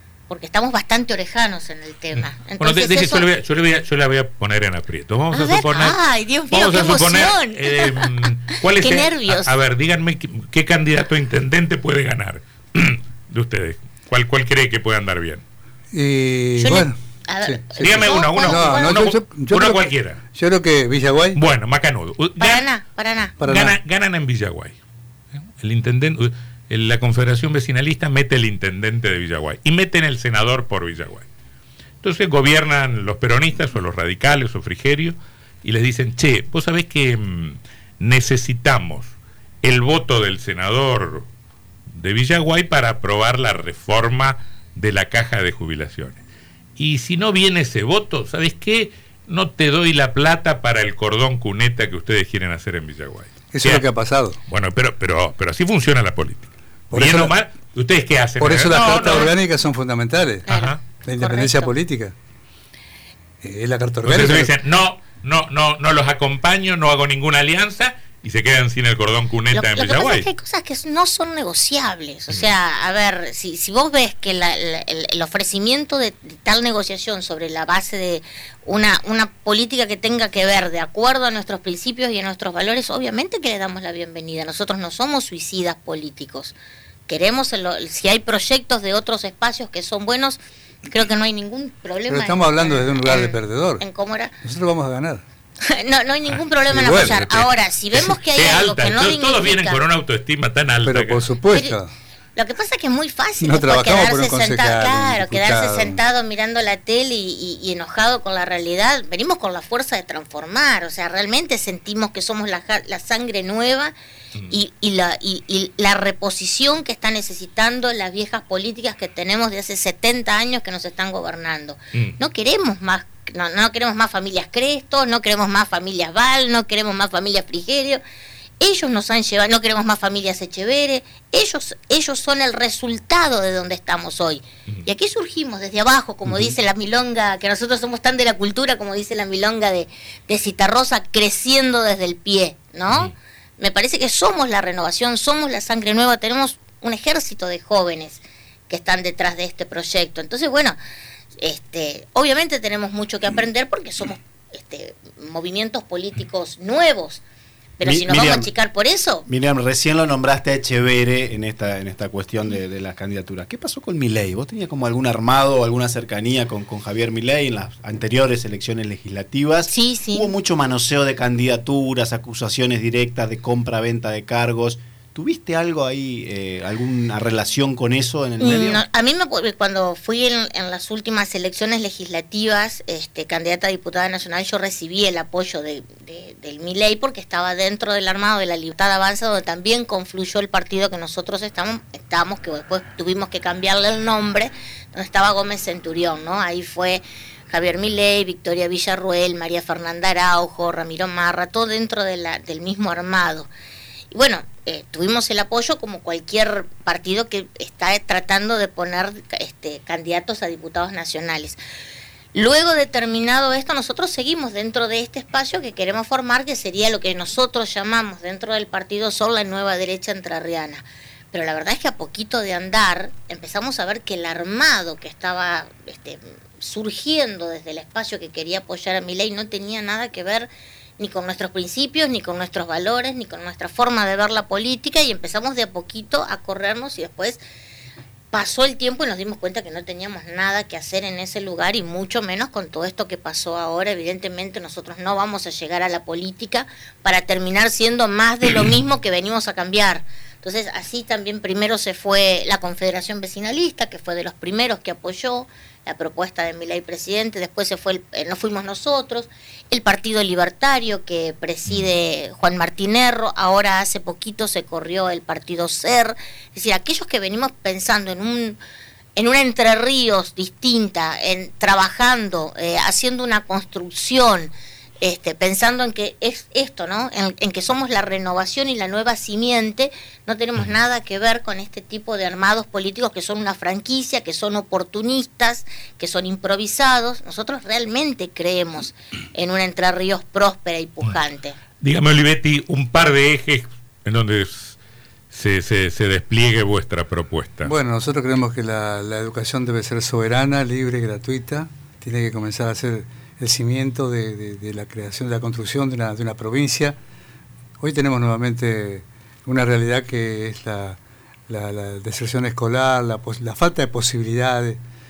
porque estamos bastante orejanos en el tema. bueno, yo, le voy a, yo, la voy a poner en aprieto. Vamos a, suponer. ¡Ay, Dios mío, qué emoción! Eh, ¿cuál es qué nervios. A, ver, díganme qué, candidato a intendente puede ganar de ustedes. ¿Cuál, cuál cree que puede andar bien? Y bueno. Dígame uno, uno, uno, cualquiera. Yo creo que Villaguay. Bueno, Macanudo. Paraná, Paraná. Gana, ganan en Villaguay. El intendente la Confederación Vecinalista mete el intendente de Villaguay y meten el senador por Villaguay. Entonces gobiernan los peronistas o los radicales o Frigerio y les dicen, che, vos sabés que mm, necesitamos el voto del senador de Villaguay para aprobar la reforma de la caja de jubilaciones. Y si no viene ese voto, ¿sabés qué? No te doy la plata para el cordón cuneta que ustedes quieren hacer en Villaguay. Eso es lo que ha pasado. Bueno, pero, pero, pero así funciona la política. Por eso, ¿ustedes qué hacen? Por eso las cartas orgánicas son fundamentales. La independencia política. Eh, es la carta Entonces dicen, no, no, no, no los acompaño, no hago ninguna alianza y se quedan sin el cordón cuneta en lo que hay cosas que no son negociables. O sea, a ver, si, si vos ves que el, ofrecimiento de, tal negociación sobre la base de una, una política que tenga que ver de acuerdo a nuestros principios y a nuestros valores, obviamente que le damos la bienvenida. Nosotros no somos suicidas políticos. Queremos, si hay proyectos de otros espacios que son buenos, creo que no hay ningún problema. Pero estamos hablando desde un lugar de perdedor. En cómo era. Nosotros vamos a ganar. no, no hay ningún problema en apoyar. Ahora, si vemos que hay algo que no Todos vienen con una autoestima tan alta. Pero por supuesto. lo que pasa es que es muy fácil quedarse, sentado, claro, quedarse sentado mirando la tele y, enojado con la realidad. Venimos con la fuerza de transformar, o sea, realmente sentimos que somos la, sangre nueva mm. y, la, y, la reposición que están necesitando las viejas políticas que tenemos de hace 70 años que nos están gobernando. Mm. No queremos más no, no queremos más familias Crestos, no queremos más familias Val, no queremos más familias Frigerio. Ellos nos han llevado, no queremos más familias Echeverre, ellos, ellos son el resultado de donde estamos hoy. Y aquí surgimos desde abajo, como dice la milonga, que nosotros somos tan de la cultura, como dice la milonga de, de Citarrosa, creciendo desde el pie, ¿no? Me parece que somos la renovación, somos la sangre nueva, tenemos un ejército de jóvenes que están detrás de este proyecto. Entonces, bueno, este, obviamente tenemos mucho que aprender porque somos este, movimientos políticos nuevos. Pero si nos vamos a achicar por eso. Miriam, recién lo nombraste a Echeverre en esta, en esta cuestión de, las candidaturas. ¿Qué pasó con Milei? ¿Vos tenías como algún armado, alguna cercanía con, con Javier Milei en las anteriores elecciones legislativas? Sí, sí. Hubo mucho manoseo de candidaturas, acusaciones directas de compra-venta de cargos. ¿Tuviste algo ahí, eh, alguna relación con eso en el medio? a mí me, cuando fui en, las últimas elecciones legislativas, este, candidata a diputada nacional, yo recibí el apoyo de, del Miley porque estaba dentro del armado de la Libertad Avanza, donde también confluyó el partido que nosotros estamos, estamos que después tuvimos que cambiarle el nombre, donde estaba Gómez Centurión, ¿no? Ahí fue Javier Milei, Victoria Villarruel, María Fernanda Araujo, Ramiro Marra, todo dentro de la, del mismo armado. Y bueno, eh, tuvimos el apoyo como cualquier partido que está tratando de poner este, candidatos a diputados nacionales. Luego de terminado esto, nosotros seguimos dentro de este espacio que queremos formar, que sería lo que nosotros llamamos dentro del partido Sol la nueva derecha entrerriana. Pero la verdad es que a poquito de andar empezamos a ver que el armado que estaba este, surgiendo desde el espacio que quería apoyar a mi ley no tenía nada que ver ni con nuestros principios, ni con nuestros valores, ni con nuestra forma de ver la política y empezamos de a poquito a corrernos y después pasó el tiempo y nos dimos cuenta que no teníamos nada que hacer en ese lugar y mucho menos con todo esto que pasó ahora. Evidentemente nosotros no vamos a llegar a la política para terminar siendo más de lo mismo que venimos a cambiar. Entonces así también primero se fue la Confederación Vecinalista, que fue de los primeros que apoyó, la propuesta de Milay presidente, después se fue eh, no fuimos nosotros, el Partido Libertario que preside Juan Martín ahora hace poquito se corrió el Partido SER, es decir, aquellos que venimos pensando en un en una Entre Ríos distinta, en trabajando, eh, haciendo una construcción, este, pensando en que es esto, ¿no? En, que somos la renovación y la nueva simiente, no tenemos nada que ver con este tipo de armados políticos que son una franquicia, que son oportunistas, que son improvisados. Nosotros realmente creemos en una Entre Ríos próspera y pujante. dígame, Olivetti, un par de ejes en donde se, se, despliegue vuestra propuesta. Bueno, nosotros creemos que la, la educación debe ser soberana, libre, gratuita. Tiene que comenzar a ser el cimiento de, la creación, de la construcción de una, de una, provincia. Hoy tenemos nuevamente una realidad que es la, deserción escolar, la, falta de posibilidades.